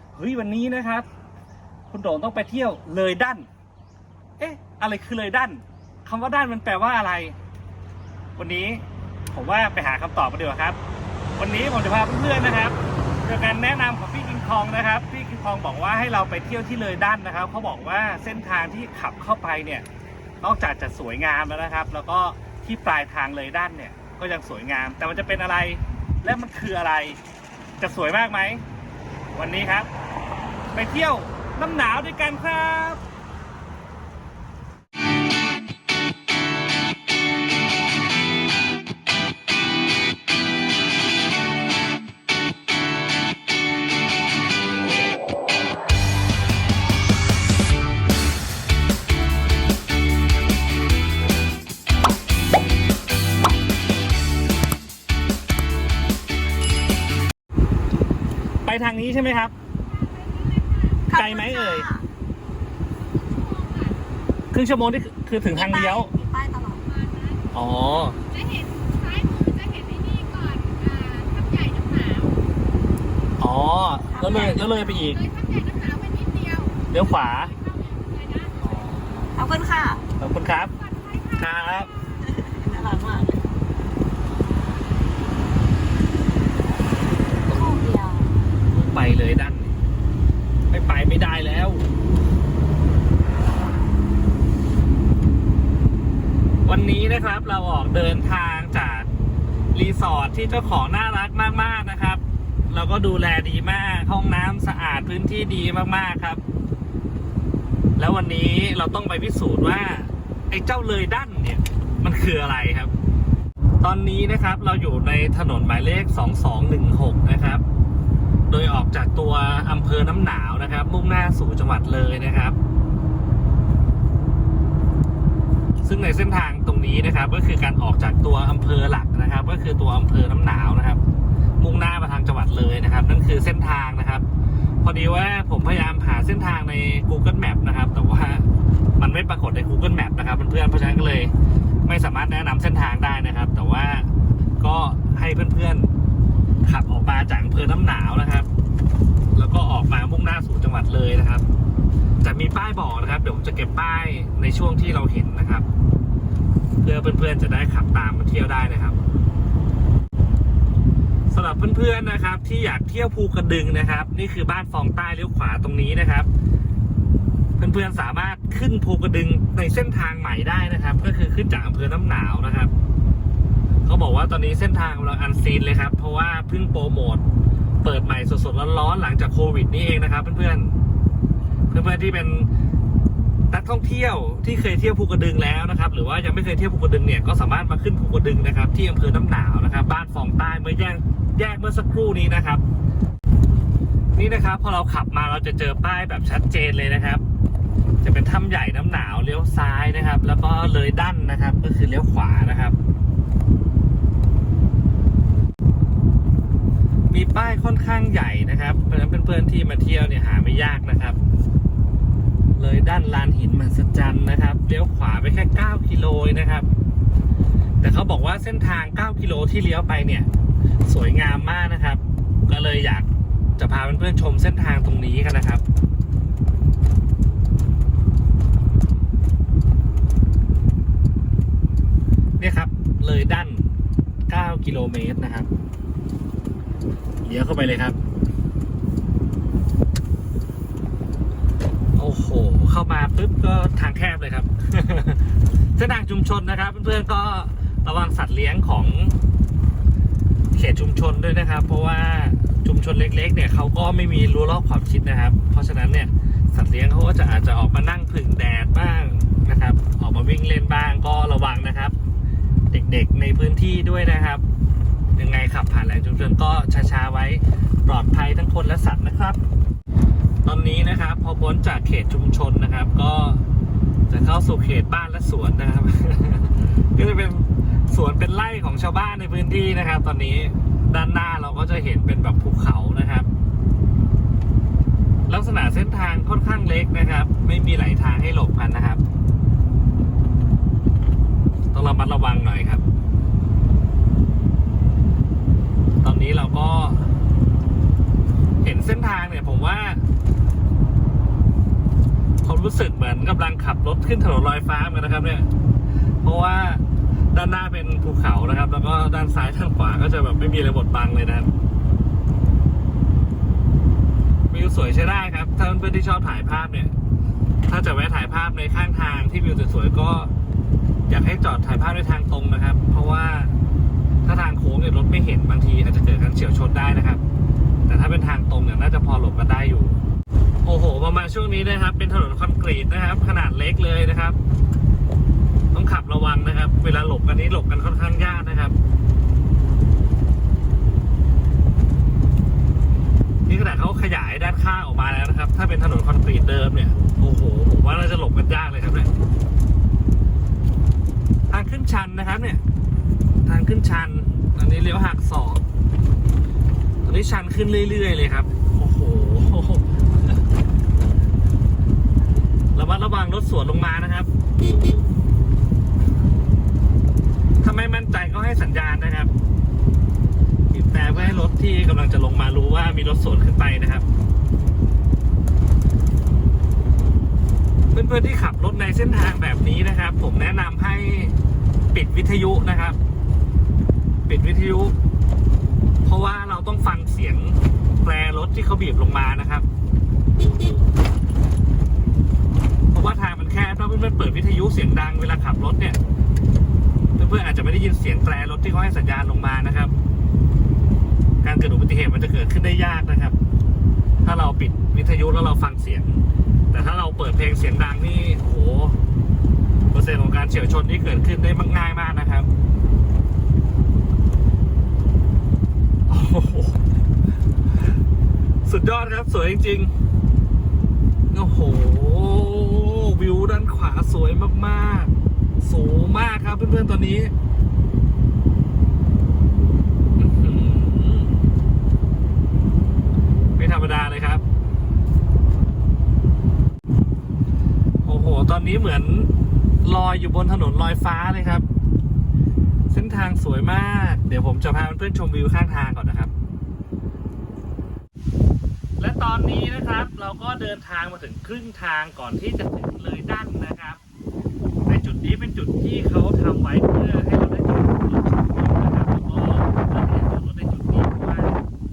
เฮ้ยวันนี้นะครับ คุณโด่งต้องไปเที่ยวเลยด้นเอ๊ะอะไรคือเลยด้นคำว่าด้านมันแปลว่าอะไร วันนี้ผมว่าไปหาคำตอบกันดีกว่าครับ วันนี้ผมจะพาเพื่อนๆนะครับโดยการแนะนำของพี่คิงคองนะครับพี่ คิงคองบอกว่าให้เราไปเที่ยวที่เลยด้านนะครับเขาบอกว่าเส้นทางที่ขับเข้าไปเนี่ยนอกจากจะสวยงามแล้วนะครับ แล้วก็ที่ปลายทางเลยด้านเนี่ยก็ยังสวยงาม แต่มันจะเป็นอะไรและมันคืออะไร จะสวยมากไหม วันนี้ครับ ไปเที่ยวน้ำหนาวด้วยกันครับ ใช่ไหมครับ ไกลไหมเอ่ย ครึ่งชั่วโมงนี่คือคือถึงทางเลี้ยว มีป้ายตลอดอ๋อ จะเห็นซ้ายมือจะเห็นไอ้นี่ก่อนอ่าทับใหญ่น้ำหนาวอ๋อ แล้วเลยแล้วเลยไปอีก เลยทับใหญ่น้ำหนาวไปนิดเดียวเลี้ยวขวาเลยนะขอบคุณค่ะ ขอบคุณครับปลอดภัยค่ะครับ น่ารักมากเลยโชคดีอะ ไป เลยดันไม่ไปไม่ได้แล้ววันนี้นะครับเราออกเดินทางจากรีสอร์ทที่เจ้าของน่ารักมากๆนะครับ เราก็ดูแลดีมาก ห้องน้ำสะอาดพื้นที่ดีมากๆครับ แล้ววันนี้เราต้องไปพิสูจน์ว่า ไอ้เจ้าเลยดั้นเนี่ย มันคืออะไรครับ ตอนนี้นะครับเราอยู่ในถนนหมายเลข 2216 นะครับ โดยออกจากตัวอำเภอน้ำหนาวนะครับ มุ่งหน้าสู่จังหวัดเลยนะครับ ซึ่งในเส้นทางตรงนี้นะครับ ก็คือการออกจากตัวอำเภอหลักนะครับ ก็คือตัวอำเภอน้ำหนาวนะครับ มุ่งหน้ามาทางจังหวัดเลยนะครับ นั่นคือเส้นทางนะครับ พอดีว่าผมพยายามหาเส้นทางใน Google Map นะครับ แต่ว่ามันไม่ปรากฏใน Google Map นะครับเพื่อนๆเพราะฉะนั้นก็เลย ไม่สามารถแนะนำเส้นทางได้นะครับ แต่ว่าก็ให้เพื่อนๆ จากอำเภอน้ำหนาวนะครับ แล้วก็ออกมามุ่งหน้าสู่จังหวัดเลยนะครับ จะมีป้ายบอกนะครับ เดี๋ยวผมจะเก็บป้ายในช่วงที่เราเห็นนะครับ เพื่อเพื่อนๆจะได้ขับตามมาเที่ยวได้นะครับสำหรับเพื่อนๆนะครับ ที่อยากเที่ยวภูกระดึงนะครับ นี่คือบ้านฟองใต้เลี้ยวขวาตรงนี้นะครับเพื่อนๆสามารถขึ้นภูกระดึงในเส้นทางใหม่ได้นะครับ ก็คือขึ้นจากอำเภอน้ำหนาวนะครับ เขาบอกว่าตอนนี้เส้นทางกำลังอันซีนเลยครับ เพราะว่าเพิ่งโปรโมทเปิดใหม่สดๆร้อนๆหลังจากโควิดนี่เองนะครับ เพื่อนๆเพื่อนๆที่เป็นนักท่องเที่ยวที่เคยเที่ยวภูกระดึงแล้วนะครับ หรือว่ายังไม่เคยเที่ยวภูกระดึงเนี่ยก็สามารถมาขึ้นภูกระดึงนะครับ ที่อำเภอน้ำหนาวนะครับ บ้านฟองใต้เมื่อแยกแยกเมื่อสักครู่นี้นะครับ นี่นะครับพอเราขับมาเราจะเจอป้ายแบบชัดเจนเลยนะครับ จะเป็นถ้ำใหญ่น้ำหนาวเลี้ยวซ้ายนะครับ แล้วก็เลยดั้นนะครับ ก็คือเลี้ยวขวานะครับ มีป้ายค่อนข้างใหญ่นะครับเพราะฉะนั้นเพื่อนๆที่มาเที่ยวเนี่ยหาไม่ยากนะครับ เลยด้านลานหินมหัศจรรย์นะครับเลี้ยวขวาไปแค่ 9 กิโลเองนะครับ แต่เขาบอกว่าเส้นทาง 9 กิโลที่เลี้ยวไปเนี่ย สวยงามมากนะครับ ก็เลยอยากจะพาเพื่อนๆชมเส้นทางตรงนี้กันนะครับเนี่ยครับเลยด้าน 9 กิโลเมตรนะครับ เลี้ยวเข้าไปเลยครับ โอ้โห เข้ามาปุ๊บก็ทางแคบเลยครับเส้นทางชุมชนนะครับ เพื่อนๆก็ระวังสัตว์เลี้ยงของเขตชุมชนด้วยนะครับ เพราะว่าชุมชนเล็ก ๆ เนี่ยเขาก็ไม่มีรั้วรอบขอบชิดนะครับ เพราะฉะนั้นเนี่ยสัตว์เลี้ยงเขาก็จะอาจจะออกมานั่งผึ่งแดดบ้างนะครับ ออกมาวิ่งเล่นบ้างก็ระวังนะครับ เด็กๆในพื้นที่ด้วยนะครับ ยังไงขับผ่านแหล่งชุมชนก็ช้าๆไว้ปลอดภัยทั้งคนและสัตว์นะครับ ตอนนี้นะครับพอพ้นจากเขตชุมชนนะครับ ก็จะเข้าสู่เขตบ้านและสวนนะครับ ก็จะเป็นสวนเป็นไร่ของชาวบ้านในพื้นที่นะครับ ตอนนี้ด้านหน้าเราก็จะเห็นเป็นแบบภูเขานะครับ ลักษณะเส้นทางค่อนข้างเล็กนะครับ ไม่มีหลายทางให้หลบกันนะครับ ต้องระมัดระวังหน่อยครับ ตอนนี้เราก็ เห็นเส้นทางเนี่ย ผมว่าความรู้สึกเหมือนกำลังขับรถขึ้นถนนลอยฟ้าเหมือนนะครับ เนี่ย เพราะว่าด้านหน้าเป็นภูเขานะครับ แล้วก็ด้านซ้ายด้านขวาก็จะแบบไม่มีอะไรบดบังเลยนะครัวิวสวยใช่ได้ครับ ถ้าเพื่อนที่ชอบถ่ายภาพเนี่ย ถ้าจะแวะถ่ายภาพในข้างทางที่วิวสวยๆก็ อยากให้จอดถ่ายภาพในทางตรงนะครับ เพราะว่า งโค้งเนี่ยรถไม่เห็นบางทีอาจจะเกิดการเฉียวชนได้นะครับ แต่ถ้าเป็นทางตรงเนี่ยน่าจะพอหลบกันได้อยู่ โอ้โหประมาณช่วงนี้นะครับ เป็นถนนคอนกรีตนะครับ ขนาดเล็กเลยนะครับ ต้องขับระวังนะครับ เวลาหลบกันนี้หลบกันค่อนข้างยากนะครับ นี่ขนาดเขาขยายด้านข้างออกมาแล้วนะครับ ถ้าเป็นถนนคอนกรีตเดิมเนี่ย โอ้โหผมว่าน่าจะหลบกันยากเลยครับเนี่ย ทางขึ้นชันนะครับ เนี่ย ทางขึ้นชัน อันนี้ เลี้ยวหักศอกตอนนี้ชันขึ้นเรื่อย ๆ เลยครับ โอ้โห ระมัดระวังรถสวนลงมานะครับ ถ้าไม่มั่นใจก็ให้สัญญาณนะครับบีบแต่เพื่อให้รถที่กำลังจะลงมารู้ว่ามีรถสวนขึ้นไปนะครับเพื่อนๆที่ขับรถในเส้นทางแบบนี้นะครับ ผมแนะนำให้ปิดวิทยุนะครับ ปิดวิทยุ เพราะว่าเราต้องฟังเสียงแตรรถที่เขาบีบลงมานะครับ เพราะว่าทางมันแคบถ้าเพื่อนๆเปิดวิทยุเสียงดังเวลาขับรถเนี่ย เพื่อนๆอาจจะไม่ได้ยินเสียงแตรรถที่เขาให้สัญญาณลงมานะครับ การเกิดอุบัติเหตุมันจะเกิดขึ้นได้ยากนะครับ ถ้าเราปิดวิทยุแล้วเราฟังเสียง แต่ถ้าเราเปิดเพลงเสียงดังนี่โอ้โหเปอร์เซ็นต์ของการเฉียวชนนี่เกิดขึ้นได้มากง่ายมากนะครับโอ้โห สุดยอดครับ สวยจริงๆโอ้โห วิวด้านขวาสวยมากๆ สูงมากครับเพื่อนๆตอนนี้ไม่ธรรมดาเลยครับ โอ้โห ตอนนี้เหมือนลอยอยู่บนถนนลอยฟ้าเลยครับ เส้นทางสวยมาก เดี๋ยวผมจะพาเพื่อนๆชมวิวข้างทางก่อนนะครับ และตอ นนี้นะครับ เราก็เดินทางมาถึงครึ่งทางก่อนที่จะถึงเลยด้านนะครับในจุดนี้เป็นจุดที่เขาทำไว้เพื่อให้เราได้จอดรถ